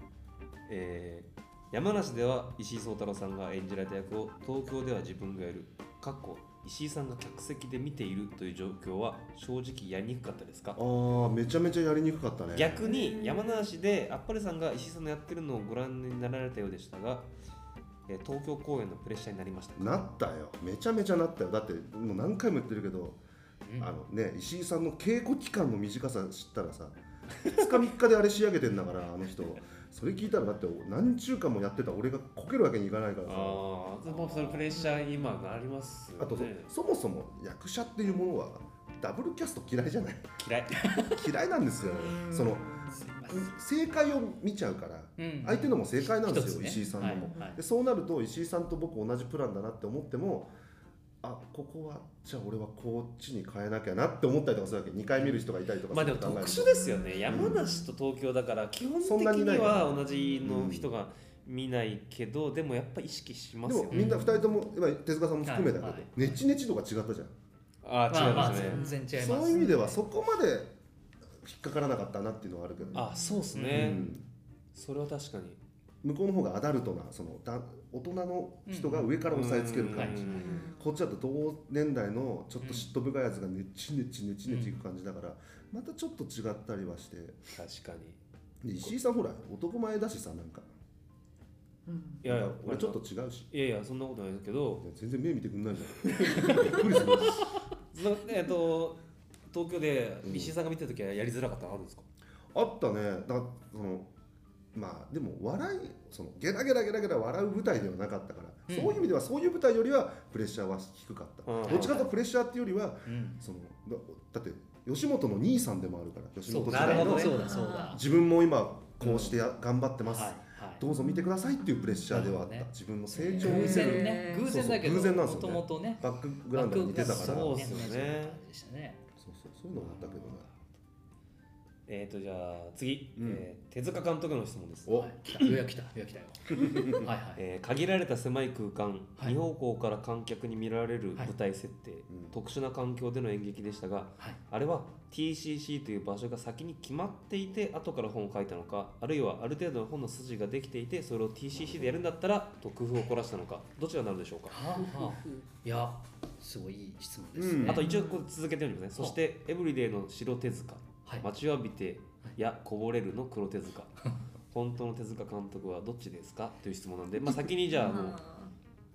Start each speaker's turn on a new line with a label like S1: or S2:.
S1: えー山梨では石井聡太郎さんが演じられた役を東京では自分がやる。かっこ石井さんが客席で見ているという状況は正直やりにくかったですか
S2: あ。ーめちゃめちゃやりにくかったね
S1: 逆に山梨であっぱれさんが石井さんのやってるのをご覧になられたようでしたが、えー東京公演のプレッシャーになりましたか
S2: なったよめちゃめちゃなったよだってもう何回も言ってるけど、あのね石井さんの稽古期間の短さ知ったらさ2日3日であれ仕上げてんだからあの人それ聞いたらだって何週間もやってた俺がこけるわけにいかないからさ
S1: ああ、まあそれプレッシャー今がありますよね。
S2: あとそそもそも役者っていうものはダブルキャスト嫌いじゃない
S1: 嫌 い。
S2: 嫌いなんですよその正解を見ちゃうから
S3: うん
S2: 相手のも正解なんで
S3: 一
S2: す
S3: つ
S2: よ、
S3: ね
S2: 石井さんのも、
S3: はいはい
S2: でそうなると石井さんと僕同じプランだなって思ってもあここはじゃあ俺はこっちに変えなきゃなって思ったりとかするわけ2回見る人がいたりとか
S1: まあでも
S2: そういうの
S1: 特
S2: 考える
S1: 殊ですよね。山梨と東京だから基本
S2: そんな
S1: 的
S2: にない
S1: に
S2: よ
S1: は同じの人が見ないけど、でもやっぱ意識しますよ
S2: とでも
S1: ね。
S2: みんな2人とも今手塚さんも含めだけど、
S3: はいはい
S2: ネチネチ度が違ったじゃん、
S1: あ
S3: まあま
S1: あ
S3: あ
S1: 違います
S3: 全
S1: ね。
S3: 然違います
S2: そういう意味ではそこまで引っかからなかったなっていうのはあるけど、
S1: あそうです
S2: う
S1: ね、
S2: ん
S1: それは確かに。
S2: 向こうの方がアダルトなそのだ大人の人が上から押さえつける感じ、
S1: うん
S2: こっちだと同年代のちょっと嫉妬深いやつがネチネチネチネチいく感じだから、またちょっと違ったりはして
S1: 確かに。
S2: で石井さんほら男前だしさなんか
S4: うん
S1: いやいや、
S2: 俺ちょっと違うし
S1: いやいや、そんなことないですけど、
S2: 全然目見てくんないじゃん びっくりする
S1: そのえっと、東京で石井さんが見てた時はやりづらかったのあるんですか、
S2: あったねだからそのまあでも笑いそのゲラゲラゲラゲラ笑う舞台ではなかったから、
S3: うん
S2: そういう意味ではそういう舞台よりはプレッシャーは低かった、
S1: うん
S2: どっちかというとプレッシャーっていうよりは
S3: うん
S2: そのだだって吉本の兄さんでもあるから吉
S3: そう
S2: 本時
S1: なる
S2: 代
S1: ほど
S2: の
S1: ね
S3: そうだそうだ
S2: 自分も今こうしてや、頑張ってます、
S3: はい
S2: どうぞ見てくださいっていうプレッシャーではあった、
S3: なるほどね
S2: 自分の成長を
S3: はい
S2: 見
S3: 偶
S2: せ
S3: 然
S2: る
S3: ね偶然だけど
S2: そうそう偶然なんです
S3: も
S2: よ
S3: と
S2: ね
S3: もとね
S2: バックグラウンドに似てたから
S3: バック
S2: そう
S3: グラウンド
S1: そうっすよ
S3: そ
S1: ね
S3: ういう感じでしたね
S2: そうそういうのがあったけどね
S1: えっ、とじゃあ次、
S2: うん
S1: えー手塚監督の質問です、
S2: お、
S3: はい来たようやく来たようやく来たよはい はい
S1: えー限られた狭い空間、
S3: はい
S1: 二方向から観客に見られる舞台設定、
S2: うん
S1: 特殊な環境での演劇でしたが
S3: はい
S1: あれは TCC という場所が先に決まっていて後から本を書いたのかあるいはある程度の本の筋ができていてそれを TCC でやるんだったらと工夫を凝らしたのかどちらになるでしょうか
S3: はあはあいやすごいいい質問です
S2: うん
S3: ね
S1: あと一応こう続けてるんですねそして「エブリデイの白手塚」
S3: はい
S1: 待ちわびて」や「こぼれる」の黒手塚本当の手塚監督はどっちですかという質問なんで、まあ、先にじゃあもう